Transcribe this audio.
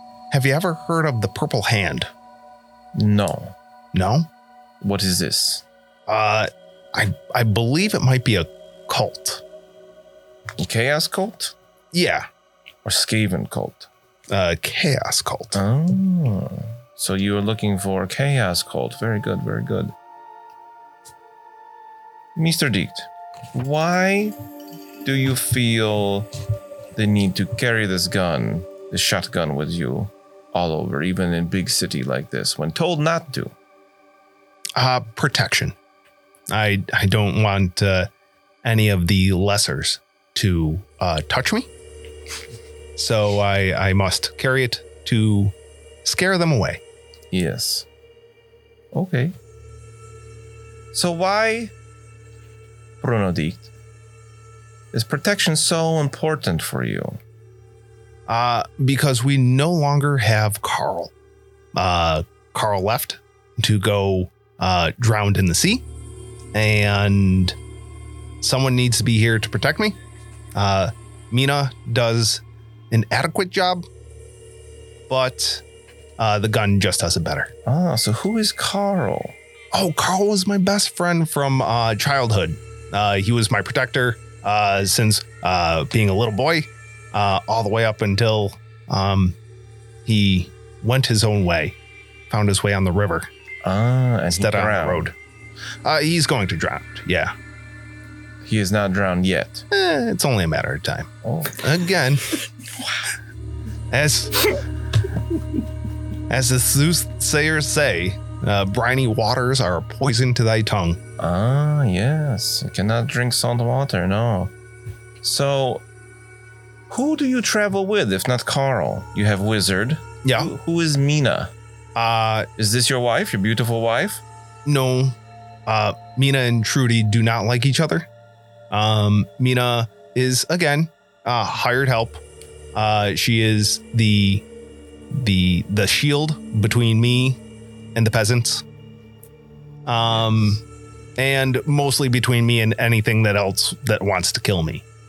Have you ever heard of the Purple Hand? No. No. What is this? Uh, I I believe it might be a cult. Chaos cult Yeah, or Skaven cult? a chaos cult. Oh. So you are looking for chaos cult. Very good, very good. Mr. Dicht, why do you feel the need to carry this gun, this shotgun with you all over, even in big city like this, when told not to? Uh, protection. I I don't want uh, any of the lessers to uh, touch me. So I I must carry it to scare them away. Yes. Okay. So why, Bruno Dicht, is protection so important for you? uh, because we no longer have Carl. Uh, Carl left to go uh, drowned in the sea, and someone needs to be here to protect me. Uh, Mina does an adequate job, but uh, the gun just does it better. Ah, so who is Carl? Oh, Carl was my best friend from uh, childhood. Uh, he was my protector uh, since uh, being a little boy, uh, all the way up until um, he went his own way, found his way on the river Ah, and instead he of on drowned. the road. Uh, he's going to drown. Yeah, He is not drowned yet. Eh, it's only a matter of time. Oh, Again, as as the soothsayers say, uh, briny waters are a poison to thy tongue. ah, yes. I cannot drink salt water, no. So, who do you travel with if not Carl? You have Wizard. Yeah. Who, who is Mina? Uh, Is this your wife, your beautiful wife? no, uh, Mina and Trudy do not like each other. Um, Mina is again uh, hired help. Uh, she is the the the shield between me and the peasants. Um, and mostly between me and anything that else that wants to kill me.